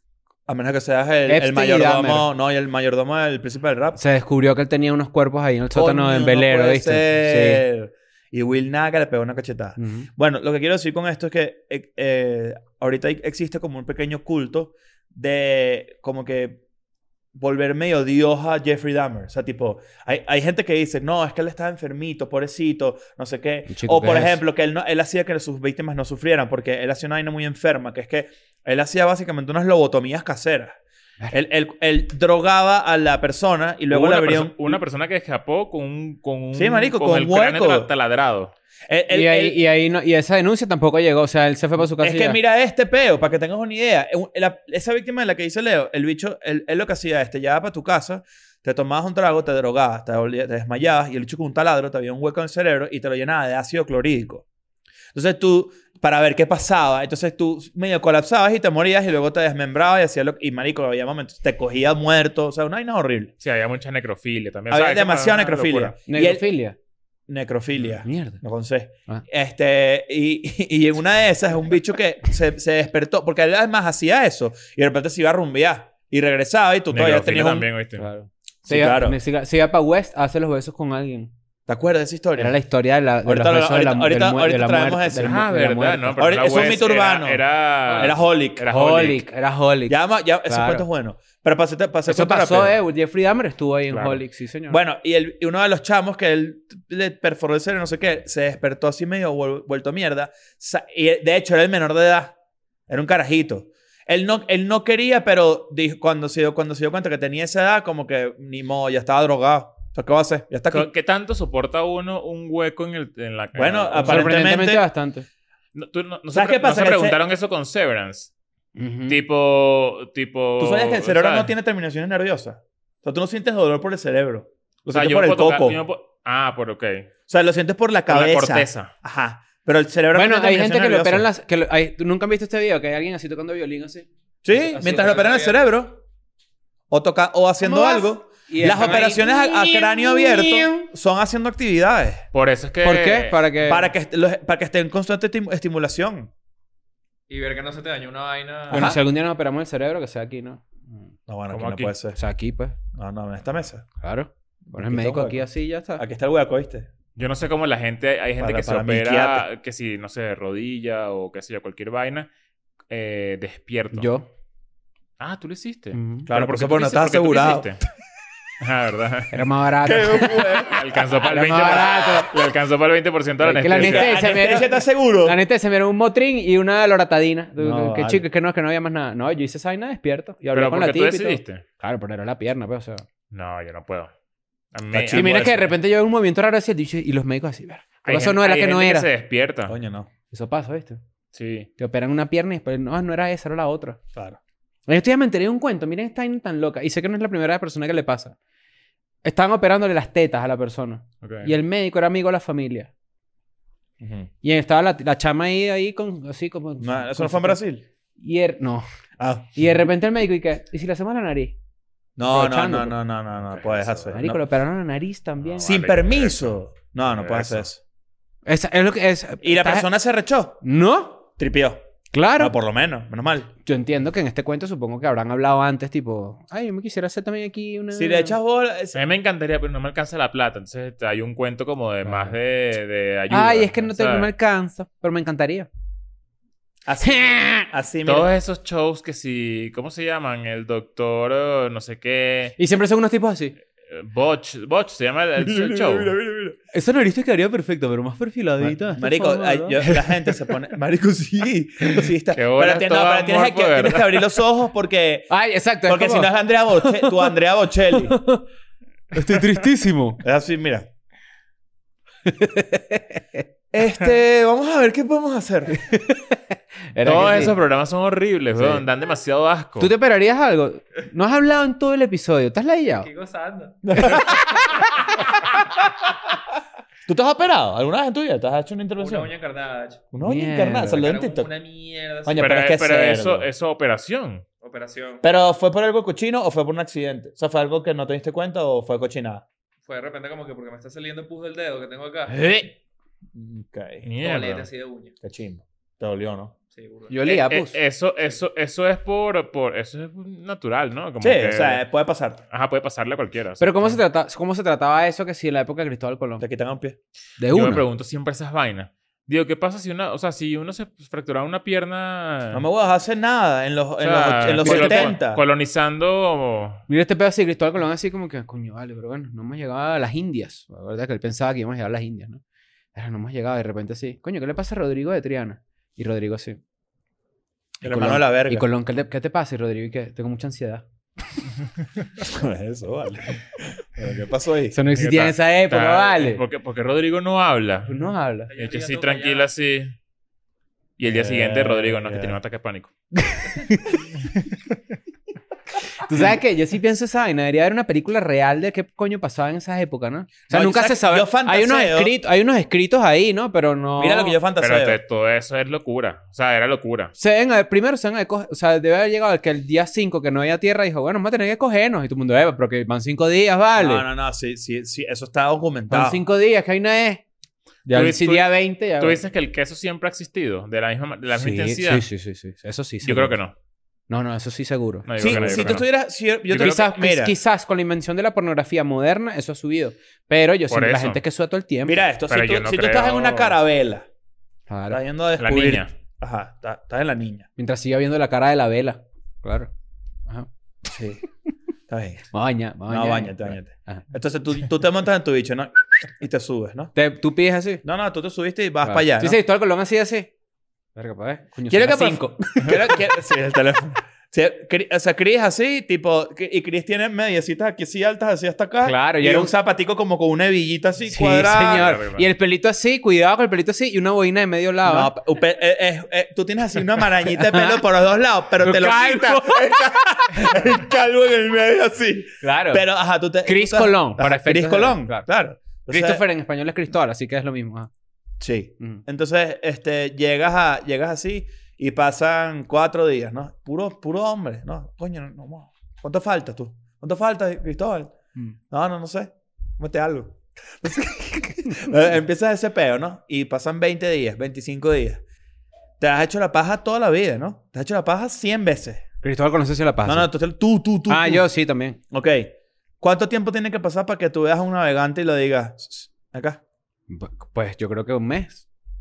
a menos que seas el, el Epstein y mayordomo, no, y el mayordomo del príncipe del rap. Se descubrió que él tenía unos cuerpos ahí en el sótano Coño, en no velero, puede ¿viste? ser. Y Will Naga le pegó una cachetada. Sí. Ujú. Bueno, lo que quiero decir con esto es que eh, eh, ahorita hay- existe como un pequeño culto de como que volver medio dios a Jeffrey Dahmer. O sea, tipo, hay, hay gente que dice, no, es que él estaba enfermito, pobrecito, no sé qué. El chico O, que por es. ejemplo, que él, no, él hacía que sus víctimas no sufrieran porque él hacía una vaina muy enferma, que es que él hacía básicamente unas lobotomías caseras. Él, él- él drogaba a la persona y luego Hubo le una, abría perso- una persona que escapó con un... Con un Sí, marico, con el un cráneo hueco. tra- taladrado. Él- él- y, ahí, él- y ahí no- y esa denuncia tampoco llegó. O sea, él se fue para su casa. Es y que ya. mira este peo, para que tengas una idea. Eh, un- la- esa víctima de la que dice Leo, el bicho, él, él lo que hacía es, te llevaba para tu casa, te tomabas un trago, te drogabas, te, volvías- te desmayabas y el bicho con un taladro te había un hueco en el cerebro y te lo llenaba de ácido clorhídrico. Entonces tú, para ver qué pasaba, entonces tú medio colapsabas y te morías y luego te desmembrabas y hacías lo Y marico, había momentos, te cogía muerto, o sea, una vaina horrible. Sí, había mucha necrofilia también. O sea, Había eso era demasiada una necrofilia. locura. Y él- Necrofilia. necrofilia. Mierda. No con C. Ah. Este, y, y en una de esas es un bicho que se, se despertó, porque él además hacía eso, y de repente se iba a rumbear, y regresaba, y tú todavía Necrofilia tenías un... también, ¿oíste? Claro. Sí, Se iba, claro. me- se iba- se iba para West a hacer los besos con alguien. ¿Te acuerdas de esa historia? Era la historia de la, de Ahorita los lo- besos de la, ahorita- del mu- ahorita de la traemos muerte. eso. del mu- de la Ah, verdad, muerte. ¿no? Ahora, la eso es West mito urbano. Era... Era Holic. Era Holic, era Holic. Ya, ma- ya, ese Claro. cuento es bueno. Pero para hacerte- para hacer Eso cuento pasó, rápido. eh. Jeffrey Dahmer estuvo ahí en Claro. Holic, sí, señor. Bueno, y, el, y uno de los chamos que él le perforó el cerebro, no sé qué, se despertó así medio vuel- vuelto mierda. Sa- Y eh, de hecho, era el menor de edad. Era un carajito. Él no, él no quería, pero dijo- cuando, se dio, cuando se dio cuenta que tenía esa edad, como que ni modo, ya estaba drogado. O sea, ¿qué va a hacer? Ya está aquí. Co- ¿Qué tanto soporta uno un hueco en, el, en la cara? Bueno, aparte- sorprendentemente aparentemente- bastante. No, tú no- no se, ¿Sabes pre- qué pasa? Que no se ese- Mm. preguntaron eso con Severance. Ujú. Tipo, tipo... Tú sabes que el cerebro ¿sabes? no tiene terminaciones nerviosas. O sea, tú no sientes dolor por el cerebro. Lo O sea, sientes yo por el puedo tocar- coco. yo no puedo- Ah, por ok. O sea, lo sientes por la Por cabeza. la corteza. Ajá. Pero el cerebro Bueno, tiene hay gente que terminación lo operan nerviosa. las... Que lo- hay- ¿tú ¿Nunca han visto este video? Que hay alguien así tocando violín así. Sí, así, mientras lo así, operan el así. cerebro. O, toca, o haciendo ¿Cómo vas? algo. Y Las están ahí. operaciones a, a cráneo abierto son haciendo actividades. Por eso es que. ¿Por qué? Para Eh. que... Para que, est- los- para que esté en constante estim- estimulación. Y ver que no se te dañó una vaina. Bueno, Ajá. si algún día nos operamos el cerebro, que sea aquí, ¿no? No, bueno, aquí ¿Cómo no aquí? poner O sea, aquí, pues. No, no, en esta mesa. Claro. Pones el Aquí médico está aquí hueco. así y ya está. Aquí está el hueco, ¿viste? Yo no sé cómo la gente. Hay gente Para- que se para mí, opera, quédate. que si, no sé, rodilla o qué sé yo, cualquier vaina, eh, despierto. Yo. Ah, tú lo hiciste. Ujú. Mm, Claro, Pero por qué eso tú porque no lo estás hiciste? ¿Por qué tú asegurado. lo hiciste? Ah, ¿verdad? Era más barato. Alcanzó para Era el 20%. más barato. Le alcanzó para el 20% de la Que la anestesia. anestesia- me- ¿Anestesia está seguro? La neta, se me era un motrin y una loratadina. Du- No, du- que vale. chico, es que no, es que no había más nada. No, yo hice esa vaina despierto. Y hablé Pero con porque la tú tipa y todo. decidiste. Claro, pero era la pierna, pues, o sea. No, yo no puedo. A mí Está me- chido. Y mira que de eso. repente yo veo un movimiento raro así dice, y los médicos así, "Verga, Hay Eso gen- no era hay que no gente era. se despierta. Coño, no. Eso pasa, ¿viste? Sí. Te operan una pierna y después, no, no era esa, era la otra. Claro. Yo estoy me enteré de un cuento, miren esta vaina tan loca. Y sé que no es la primera persona que le pasa. Estaban operándole las tetas a la persona. Okay. Y el médico era amigo de la familia. Y estaba la, la chama ahí, ahí con, así como... No, ¿Eso con no fue su- en Brasil? Y er- no. Ah. Y de repente el médico, ¿y qué? ¿Y si le hacemos la nariz? No, no, Aprovechando, pues. no, no, no, no, no, ¿Qué puedes es eso? hacer. Marico, no. le operaron la nariz también. Sí. Sin Vale, permiso. No, no puedes hacer eso. Esa- es lo que es. Y la estás- persona se rechó. No, Tripió. claro. No, por lo menos, menos mal. Yo entiendo que en este cuento supongo que habrán hablado antes, tipo, ay, yo me quisiera hacer también aquí una. Si le echas bola. es- A mí me encantaría, pero no me alcanza la plata. Entonces hay un cuento como de Claro. más de, de ayuda. Ay, es que no, te, no ¿sabes? me alcanza, pero me encantaría. Así, así mira. Todos esos shows que si... ¿Cómo se llaman? El doctor eh, no sé qué. Y siempre son unos tipos así. eh, Botch. Botch se llama el, el show. Esa nariz te quedaría perfecta, pero más perfiladita. Ma- Marico, ay, yo- la gente se pone. Marico, sí. sí está. Qué Pero, bolas te- no, todas pero tienes, que, morbo, tienes que ¿verdad? abrir los ojos porque. Ay, exacto. es Porque si como, no es Andrea Bocelli, tu Andrea Bocelli. Estoy tristísimo. Es así, mira. Este, vamos a ver qué podemos hacer. Era Todos que sí. esos programas son horribles, Sí. weón. Dan demasiado asco. ¿Tú te operarías algo? No has hablado en todo el episodio. ¿Estás ladillado? Qué gozando. ¿Tú te has operado alguna vez en tu vida? ¿Te has hecho una Una intervención? uña encarnada. chico. Una uña Mierda. encarnada, salió en Sacaron TikTok. Una mierda. Coño, Pero, pero es que es pero eso, cerdo. eso operación. Operación. ¿Pero fue por algo cochino o fue por un accidente? O sea, ¿fue algo que no te diste cuenta o fue cochinada? Fue de repente como que porque me está saliendo pus del dedo que tengo acá. Ok. Doblete Eh, Mierda. así de uña. Qué chimbo. Te dolió, ¿no? Sí, burda. Yo olía, Eh, eh, pues. eso, eso, eso es por, por. Eso es natural, ¿no? Como Sí, que- o sea, eh, puede pasar. Ajá, puede pasarle a cualquiera. o sea, Pero ¿cómo se, trata, ¿cómo se trataba eso que si en la época de Cristóbal Colón? eh. Te quitan un pie. De Yo me una. pregunto siempre esas vainas. Digo, ¿qué pasa si una. O sea, si uno se fracturaba una pierna. No me voy a dejar hacer nada en los, Ah. o en sea, los, en los colo- 70. Colonizando. Mira este pedo así, Cristóbal Colón así como que, coño, vale, pero bueno, no hemos llegado a las Indias. La verdad que él pensaba que íbamos a llegar a las Indias, ¿no? Pero no hemos llegado, de repente así, coño, ¿qué le pasa a Rodrigo de Triana? Y Rodrigo así. El Y hermano Colón- de la verga. Y Colón, ¿qué, le- qué te pasa? Y Rodrigo, ¿y qué? Tengo mucha ansiedad. Eso, vale. Pero, ¿Qué pasó ahí? Eso no existía en esa Eh, época, Tal, vale. Porque, porque Rodrigo no habla. Tú no hablas. Allá Y que arriba sí, todo tranquila, callado. así. Y el día siguiente, Yeah, Rodrigo, no, es yeah. que tiene un ataque de pánico. Tú sabes que yo sí pienso esa vaina. Debería haber una película real de qué coño pasaba en esas épocas, ¿no? O sea, No, nunca yo se sé- sabe. yo Hay unos, fantaseo- escritos, hay unos escritos ahí, ¿no? Pero no. Mira lo que yo fantaseo. Pero te- todo eso es locura. O sea, era locura. Se deben haber- primero se deben haber coge- o sea, debe haber llegado el que el día 5 que no había tierra dijo, bueno, vamos a tener que cogernos. Y todo el mundo, Eva, pero que van 5 días, vale. No, no, no, sí, sí, sí, eso está documentado. Van 5 días, que hay una es. Ya Tú- el sí, tú- día 20 ya. Tú dices que el queso siempre ha existido, de la misma, ma- de la misma sí, intensidad. Sí, sí, sí, sí. Eso sí. Yo creo que no. No, no, eso sí seguro. No, yo Sí, creo que no, si yo creo tú que no. tuvieras. si yo- yo Yo te- creo quizás, mira, quizás con la invención de la pornografía moderna eso ha subido. Pero yo Por siempre la eso. gente que suda todo el tiempo. mira esto. Si, Pero tú, yo no si tú estás en creo- una carabela, Claro. estás yendo a La descubrir. niña. Ajá, está- estás en la niña. Mientras siga viendo la cara de la vela. Claro. Ajá. Sí. Está bien. Va a bañar, va a No, bañar. bañate, bañate. Ajá. Entonces tú, tú te montas en tu bicho, ¿no? Y te subes, ¿no? Te- tú pides así. No, no, tú te subiste y vas Claro. para allá. Tú ¿no? dices, todo el colón así, así. Verga, pa' ver. Coño, Quiero son que las por- cinco. Quiero- quiero- sí, el teléfono. Sí, Cri- o sea, Chris así, tipo, que- y Chris tiene mediecitas aquí así altas, así hasta acá. Claro, y ya era era un un- zapatico como con una hebillita así Sí, cuadrada. señor. Y el pelito así, cuidado con el pelito así y una boina de medio lado. No, pe- pe- eh, eh, eh, tú tienes así una marañita de pelo por los dos lados, pero Lo te lo calvo. quitas. El calvo en el medio así. claro. Pero, ajá, tú te... Chris tú te- Colón, ajá, para Chris efectos de- Colón, claro. claro. Entonces, Christopher en español es Cristóbal, así que es lo mismo. ajá. Mm. Sí. Ujú. Entonces, este, llegas, a, llegas así y pasan cuatro días, ¿no? Puro, puro hombre, ¿no? Coño, no, no, no. ¿cuánto falta tú? ¿Cuánto falta, Cristóbal? Mm. No, no, no sé. Mete algo. Eh, Empieza ese peo, ¿no? Y pasan 20 días, 25 días. Te has hecho la paja toda la vida, ¿no? Te has hecho la paja 100 veces. Cristóbal conoce si la pasa. No, no, tú, te- tú, tú, tú. ah, tú. yo sí también. Ok. ¿Cuánto tiempo tiene que pasar para que tú veas a un navegante y lo digas? "Ss, Acá. Bu- Pues yo creo que un mes.